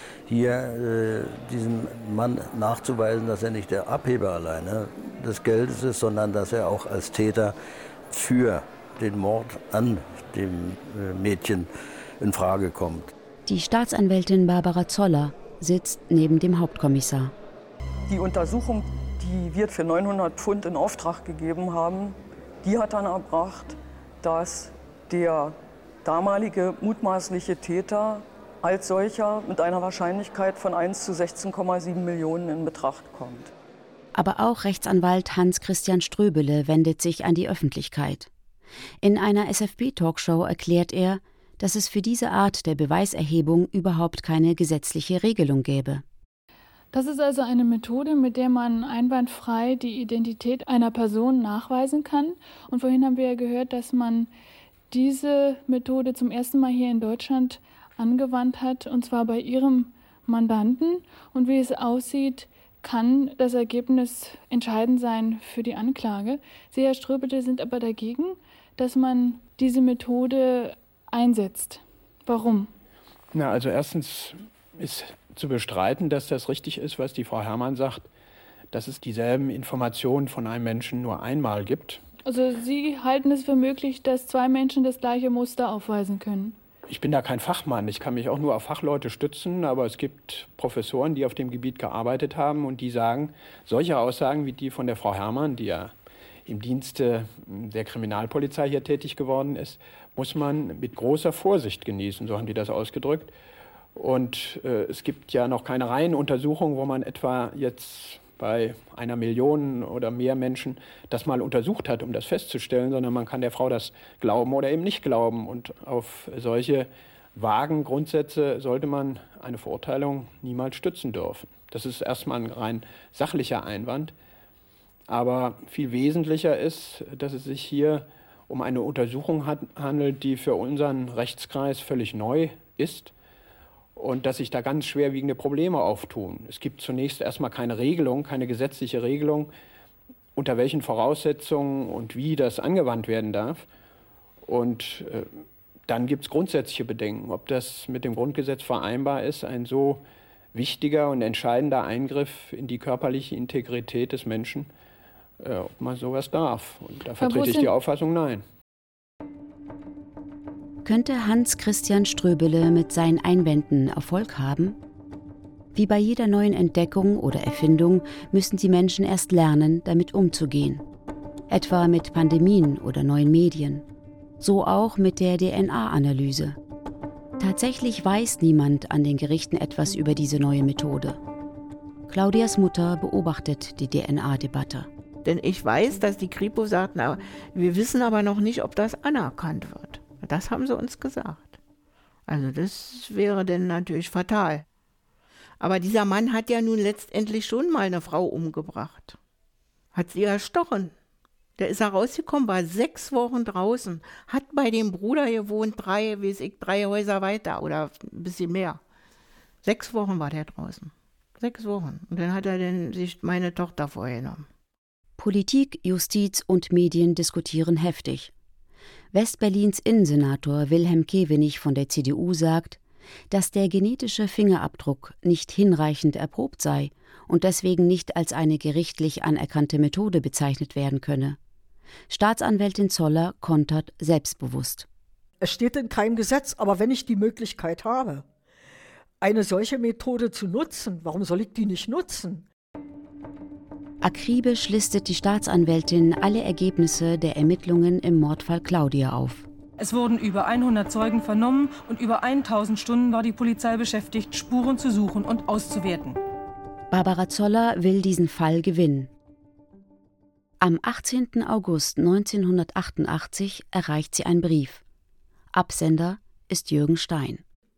hier diesem Mann nachzuweisen, dass er nicht der Abheber alleine des Geldes ist, sondern dass er auch als Täter für den Mord an dem Mädchen in Frage kommt. Die Staatsanwältin Barbara Zoller sitzt neben dem Hauptkommissar. Die Untersuchung, die wir für 900 Pfund in Auftrag gegeben haben, die hat dann erbracht, dass der damalige mutmaßliche Täter als solcher mit einer Wahrscheinlichkeit von 1 zu 16,7 Millionen in Betracht kommt. Aber auch Rechtsanwalt Hans-Christian Ströbele wendet sich an die Öffentlichkeit. In einer SFB-Talkshow erklärt er, dass es für diese Art der Beweiserhebung überhaupt keine gesetzliche Regelung gäbe. Das ist also eine Methode, mit der man einwandfrei die Identität einer Person nachweisen kann. Und vorhin haben wir ja gehört, dass man diese Methode zum ersten Mal hier in Deutschland angewandt hat, und zwar bei ihrem Mandanten. Und wie es aussieht, kann das Ergebnis entscheidend sein für die Anklage. Sie, Herr Ströbele, sind aber dagegen, dass man diese Methode einsetzt. Warum? Na, also erstens ist zu bestreiten, dass das richtig ist, was die Frau Herrmann sagt, dass es dieselben Informationen von einem Menschen nur einmal gibt. Also Sie halten es für möglich, dass zwei Menschen das gleiche Muster aufweisen können? Ich bin da kein Fachmann. Ich kann mich auch nur auf Fachleute stützen, aber es gibt Professoren, die auf dem Gebiet gearbeitet haben und die sagen, solche Aussagen wie die von der Frau Herrmann, die ja im Dienste der Kriminalpolizei hier tätig geworden ist, muss man mit großer Vorsicht genießen, so haben die das ausgedrückt. Und äh, es gibt ja noch keine reinen Untersuchungen, wo man etwa jetzt bei einer Million oder mehr Menschen das mal untersucht hat, um das festzustellen, sondern man kann der Frau das glauben oder eben nicht glauben. Und auf solche vagen Grundsätze sollte man eine Verurteilung niemals stützen dürfen. Das ist erstmal ein rein sachlicher Einwand. Aber viel wesentlicher ist, dass es sich hier um eine Untersuchung handelt, die für unseren Rechtskreis völlig neu ist und dass sich da ganz schwerwiegende Probleme auftun. Es gibt zunächst erstmal keine Regelung, keine gesetzliche Regelung, unter welchen Voraussetzungen und wie das angewandt werden darf. Und äh, dann gibt es grundsätzliche Bedenken, ob das mit dem Grundgesetz vereinbar ist, ein so wichtiger und entscheidender Eingriff in die körperliche Integrität des Menschen, äh, ob man sowas darf. Und da vertrete ich die Auffassung, nein. Könnte Hans Christian Ströbele mit seinen Einwänden Erfolg haben? Wie bei jeder neuen Entdeckung oder Erfindung müssen die Menschen erst lernen, damit umzugehen. Etwa mit Pandemien oder neuen Medien. So auch mit der DNA-Analyse. Tatsächlich weiß niemand an den Gerichten etwas über diese neue Methode. Claudias Mutter beobachtet die DNA-Debatte. Denn ich weiß, dass die Kripo sagt, na, wir wissen aber noch nicht, ob das anerkannt wird. Das haben sie uns gesagt. Also das wäre denn natürlich fatal. Aber dieser Mann hat ja nun letztendlich schon mal eine Frau umgebracht. Hat sie erstochen. Der ist herausgekommen, war sechs Wochen draußen, hat bei dem Bruder gewohnt, drei, wie ich, drei Häuser weiter oder ein bisschen mehr. Sechs Wochen war der draußen. Sechs Wochen. Und dann hat er denn sich meine Tochter vorgenommen. Politik, Justiz und Medien diskutieren heftig. Westberlins Innensenator Wilhelm Kewenich von der CDU sagt, dass der genetische Fingerabdruck nicht hinreichend erprobt sei und deswegen nicht als eine gerichtlich anerkannte Methode bezeichnet werden könne. Staatsanwältin Zoller kontert selbstbewusst. Es steht in keinem Gesetz, aber wenn ich die Möglichkeit habe, eine solche Methode zu nutzen, warum soll ich die nicht nutzen? Akribisch listet die Staatsanwältin alle Ergebnisse der Ermittlungen im Mordfall Claudia auf. Es wurden über 100 Zeugen vernommen und über 1000 Stunden war die Polizei beschäftigt, Spuren zu suchen und auszuwerten. Barbara Zoller will diesen Fall gewinnen. Am 18. August 1988 erreicht sie einen Brief. Absender ist Jürgen Stein.